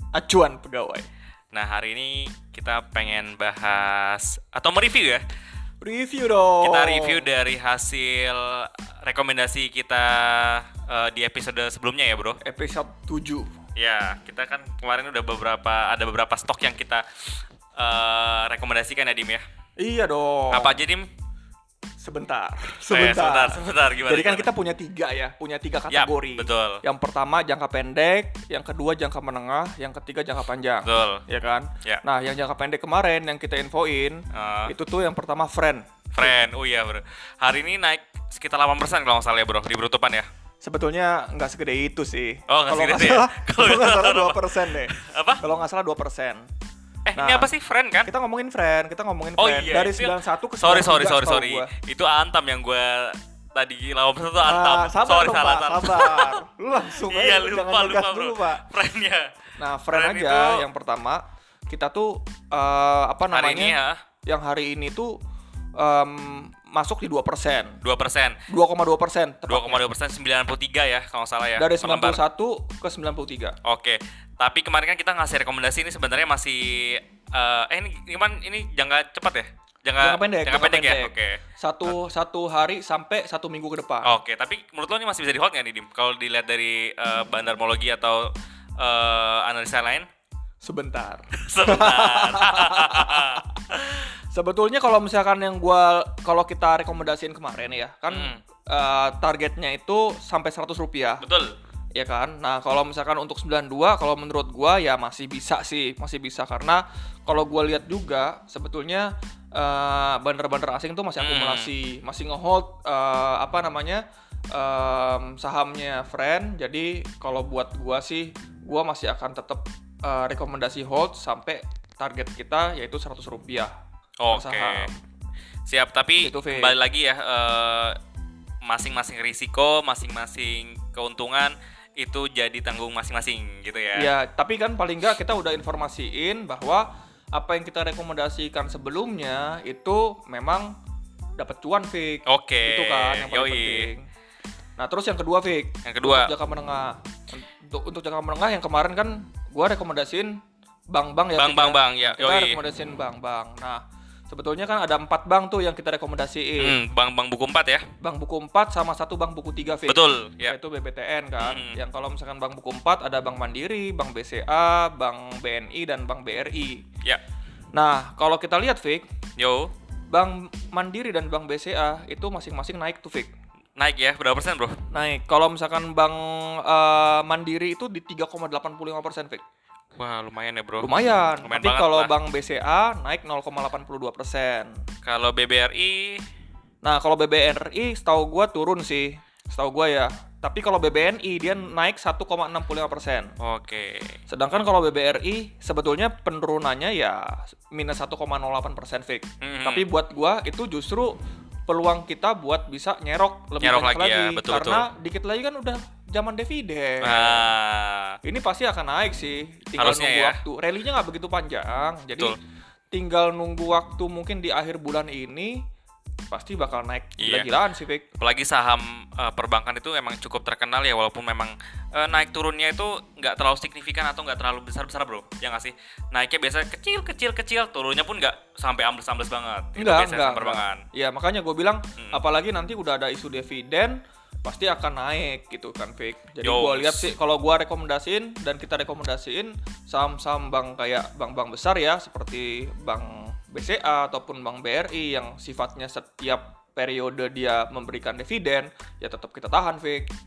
acuan pegawai. Nah, hari ini kita pengen bahas atau mereview ya. Review dong. Kita review dari hasil rekomendasi kita eh, di episode sebelumnya ya, Bro. episode 7. Ya, kita kan kemarin udah beberapa ada beberapa stok yang kita eh, rekomendasikan ya, Dim ya. Iya dong. Apa aja, Dim? Sebentar. Oh ya, Oh. Sebentar. sebentar, sebentar gimana? Jadi kan gimana? kita punya tiga ya, punya tiga Yap, kategori. betul. Yang pertama jangka pendek, yang kedua jangka menengah, yang ketiga jangka panjang. Betul. Ya kan? Ya. Nah, yang jangka pendek kemarin yang kita infoin Eh, itu tuh yang pertama friend. friend, oh iya, Bro. Hari ini naik sekitar 8% kalau nggak salah ya, Bro, di penutupan ya. Sebetulnya nggak segede itu sih. Oh, nggak Kalau segede nggak itu ya? salah, Kalau kalau nggak nggak salah salah 2% deh. Apa? Kalau nggak salah 2%. Eh, ini Nah. apa sih friend kan? Kita ngomongin friend, kita ngomongin Oh friend. iya. Dari itu yang- 91 ke Sorry, sorry, 93 sorry, setahu sorry. gua. Itu Antam yang gue tadi lawan itu Antam. Ah, sabar sorry, dong, salah, Pak, salah. sabar. Lu langsung aja, Iya, lu lupa, jangan lupa, ngegas bro. dulu, Pak. Friendnya. Nah, friend, Friend aja itu- yang pertama, kita tuh eh, apa namanya? Hari ini ya, Yang hari ini tuh em, masuk di 2%. 2,2%. 2 persen. tepatnya. 2,2 persen, 93 ya, kalau nggak salah ya. Dari per lembar. 91 ke 93. Oke, tapi kemarin kan kita ngasih rekomendasi ini sebenarnya masih... eh, eh, ini gimana? Ini jangka cepat ya? Jangka, Jangka pendek, jangka ya? pendek. Oke. Oh. Satu satu hari sampai satu minggu ke depan. Oke, tapi menurut lo ini masih bisa di hold nggak nih, Dim? Kalau dilihat dari eh, bandarmologi atau eh, analisa lain? Sebentar. Sebentar. Sebetulnya kalau misalkan yang gua kalau kita rekomendasiin kemarin ya, kan Hmm. eh, targetnya itu sampai 100 rupiah. Betul. ya kan. Nah, kalau misalkan untuk 92 kalau menurut gua ya masih bisa sih, masih bisa karena kalau gua lihat juga sebetulnya eh, bandar-bandar asing tuh masih Hmm. akumulasi, masih ngehold eh, apa namanya? em, sahamnya friend. Jadi kalau buat gua sih gua masih akan tetap eh, rekomendasi hold sampai target kita yaitu 100 rupiah Oke. saham. Siap, tapi Gitu, Fit. kembali lagi ya eh, masing-masing risiko, masing-masing keuntungan itu jadi tanggung masing-masing gitu ya. Ya, tapi kan paling nggak kita udah informasiin bahwa apa yang kita rekomendasikan sebelumnya itu memang dapat cuan, Fik. Oke. Itu kan yang paling yoi. penting. Nah, terus yang kedua, Fik. Yang kedua. Untuk jangka menengah. Untuk untuk jangka menengah yang kemarin kan gua rekomendasiin bank-bank ya. Bang Fik, bang ya. bang ya. Kita Yoi. rekomendasiin bank-bank. Nah, sebetulnya kan ada empat bank tuh yang kita rekomendasiin. Hmm, bang bang buku 4 ya. Bank buku 4 sama satu bank buku 3, Fik Betul, ya. yaitu BBTN kan. Mm. Yang kalau misalkan Bank Buku 4 ada Bank Mandiri, Bank BCA, Bank BNI dan Bank BRI. Ya. Nah, kalau kita lihat Fik, Yo. Bank Mandiri dan Bank BCA itu masing-masing naik tuh Fik. Naik ya, berapa persen, Bro? Naik. Kalau misalkan Bank eh, Mandiri itu di 3,85% Fik. Wah, lumayan ya, Bro. Lumayan. Lumayan Tapi banget kalau lah. Bank BCA naik 0,82%. Kalau BBRI Nah, kalau BBRI setahu gua turun sih. Setahu gua ya. Tapi kalau BBNI dia naik 1,65%. Oke. Sedangkan kalau BBRI sebetulnya penurunannya ya minus 1,08 persen fix. Mhm. Tapi buat gua itu justru peluang kita buat bisa nyerok lebih Nyerok banyak lagi ya, betul, karena dikit lagi kan udah zaman dividen. Nah, Ini pasti akan naik sih. Tinggal Harusnya nunggu ya. waktu. Rally-nya nggak begitu panjang. Jadi Betul. tinggal nunggu waktu mungkin di akhir bulan ini pasti bakal naik Iya. gila-gilaan sih, Fik. apalagi saham eh, perbankan itu emang cukup terkenal ya walaupun memang eh, naik turunnya itu nggak terlalu signifikan atau nggak terlalu besar besar bro ya nggak sih naiknya biasa kecil kecil kecil turunnya pun nggak sampai ambles ambles banget Itu Enggak, biasanya enggak. saham perbankan enggak. Ya, makanya gue bilang apalagi nanti udah ada isu dividen pasti akan naik gitu kan, Fik. Jadi Yo. gue lihat sih kalau gue rekomendasiin dan kita rekomendasiin saham-saham bank kayak bank-bank besar ya seperti bank BCA ataupun bank BRI yang sifatnya setiap periode dia memberikan dividen ya tetap kita tahan, Fik.